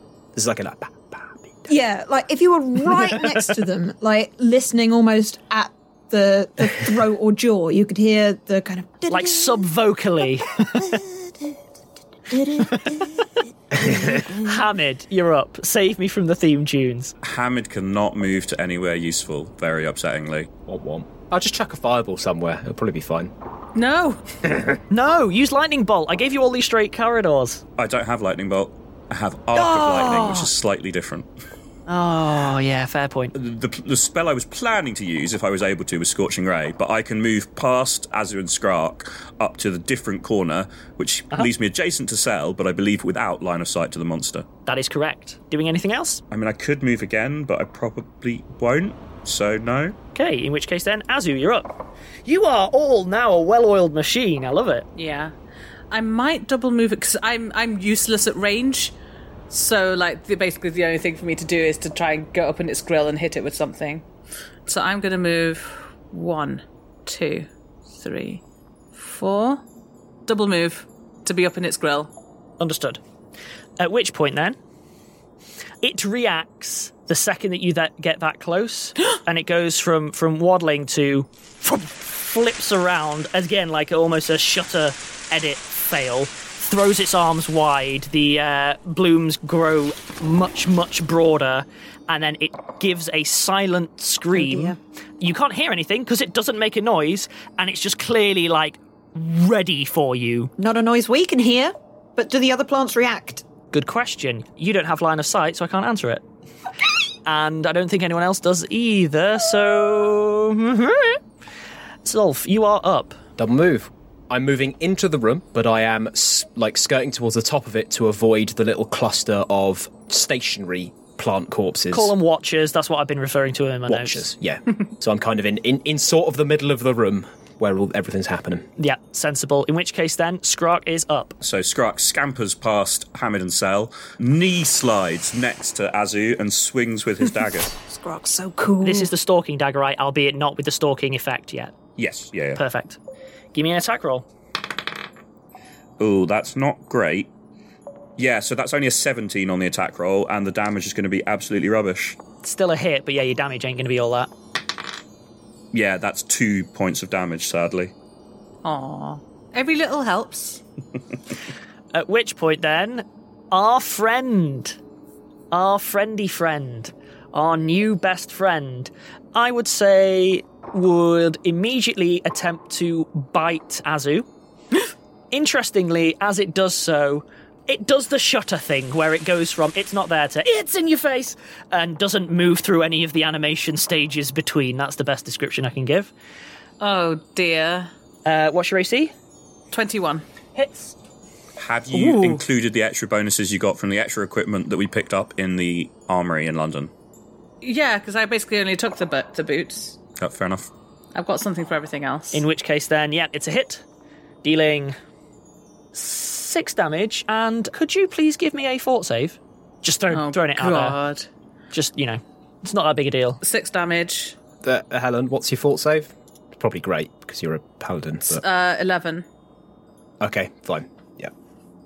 This is like an app. Yeah, like if you were right next to them, like listening almost at the, the throat or jaw, you could hear the kind of like sub vocally. Hamid, you're up. Save me from the theme tunes. Hamid cannot move to anywhere useful, very upsettingly. What one? I'll just chuck a fireball somewhere. It'll probably be fine. No. no, use lightning bolt. I gave you all these straight corridors. I don't have lightning bolt. I have arc Oh. of lightning, which is slightly different. Oh, yeah, fair point. The, the spell I was planning to use, if I was able to, was Scorching Ray, but I can move past Azur and Skrark up to the different corner, which leaves me adjacent to Cell, but I believe without line of sight to the monster. That is correct. Doing anything else? I mean, I could move again, but I probably won't, so no. Okay, in which case then, Azu, you're up. You are all now a well oiled machine. I love it. Yeah, I might double move it because I'm I'm useless at range. So like the, basically the only thing for me to do is to try and go up in its grill and hit it with something. So I'm gonna move one, two, three, four. Double move to be up in its grill. Understood. At which point then, it reacts the second that you that get that close, and it goes from from waddling to flips around again like almost a shutter edit fail. Throws its arms wide. The uh, blooms grow much much broader, and then it gives a silent scream. you can't hear anything because it doesn't make a noise, and it's just clearly like ready for you. Not a noise we can hear, but do the other plants react? Good question. You don't have line of sight, so I can't answer it. and I don't think anyone else does either, so. Solf, you are up. Double move. I'm moving into the room, but I am s- like skirting towards the top of it to avoid the little cluster of stationary plant corpses. Call them watchers. That's what I've been referring to them in my notes. Watchers, yeah. so I'm kind of in, in, in sort of the middle of the room where all, everything's happening. Yeah, sensible. In which case, then Skrark is up. So Skrark scampers past Hamid and Sel, knee slides next to Azu, and swings with his dagger. Skrark's so cool. This is the stalking dagger, right? Albeit not with the stalking effect yet. Yes, yeah. yeah. Perfect. Give me an attack roll. Oh, that's not great. Yeah, so that's only a 17 on the attack roll, and the damage is going to be absolutely rubbish. Still a hit, but yeah, your damage ain't going to be all that. Yeah, that's two points of damage, sadly. Aw, every little helps. At which point, then, our friend, our friendy friend, our new best friend, I would say would immediately attempt to bite Azu. Interestingly, as it does so, it does the shutter thing where it goes from it's not there to it's in your face and doesn't move through any of the animation stages between. That's the best description I can give. Oh dear. Uh, what's your AC? 21. Hits. Have you Ooh. included the extra bonuses you got from the extra equipment that we picked up in the armory in London? Yeah, because I basically only took the bo- the boots. Oh, fair enough. I've got something for everything else. In which case, then, yeah, it's a hit, dealing six damage. And could you please give me a fort save? Just throw, Oh, throwing it out there. Just, you know, it's not that big a deal. Six damage. Uh, Helen, what's your fort save? It's probably great because you're a paladin. But... Uh, 11. okay, fine. Yeah.